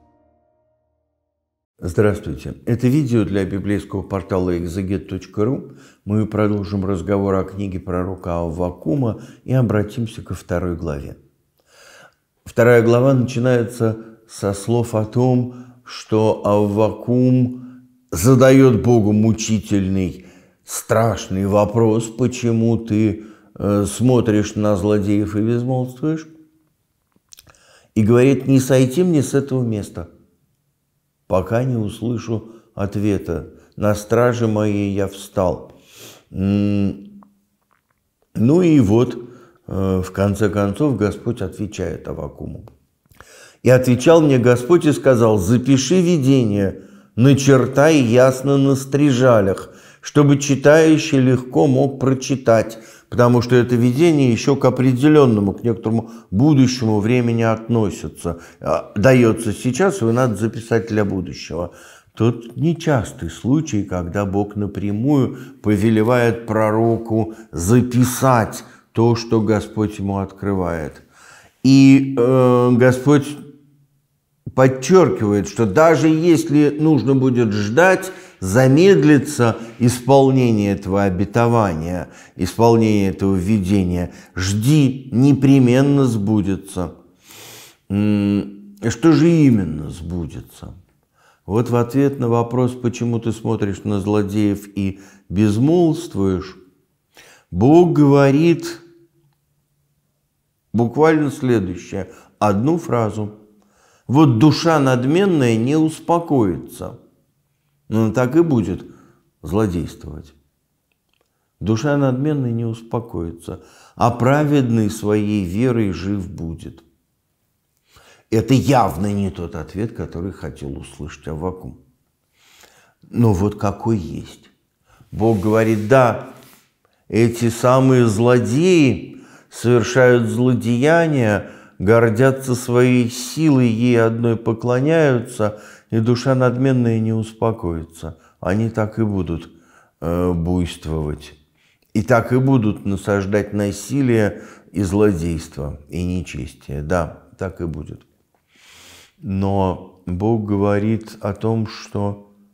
Здравствуйте. Это видео для библейского портала экзегет.ру. Мы продолжим разговор о книге пророка Аввакума и обратимся ко второй главе. Вторая глава начинается со слов о том, что Аввакум задает Богу мучительный страшный вопрос, почему ты э, смотришь на злодеев и безмолвствуешь, и говорит, не сойти мне с этого места, пока не услышу ответа. На страже моей я встал. Ну и вот, э, в конце концов, Господь отвечает Авакуму. И отвечал мне Господь и сказал, запиши видение, начертай ясно на стрижалях, чтобы читающий легко мог прочитать, потому что это видение еще к определенному, к некоторому будущему времени относится. А, дается сейчас, его надо записать для будущего. Тут нечастый случай, когда Бог напрямую повелевает пророку записать то, что Господь ему открывает. И э, Господь подчеркивает, что даже если нужно будет ждать, замедлится исполнение этого обетования, исполнение этого видения. Жди, непременно сбудется. Что же именно сбудется? Вот в ответ на вопрос, почему ты смотришь на злодеев и безмолвствуешь, Бог говорит буквально следующее, одну фразу. Вот душа надменная не успокоится – но он так и будет злодействовать. Душа надменной не успокоится, а праведный своей верой жив будет. Это явно не тот ответ, который хотел услышать Аввакум. Но вот какой есть. Бог говорит, да, эти самые злодеи совершают злодеяния, гордятся своей силой, ей одной поклоняются – и душа надменная не успокоится. Они так и будут э, буйствовать. И так и будут насаждать насилие и злодейство, и нечестие. Да, так и будет. Но Бог говорит о том, что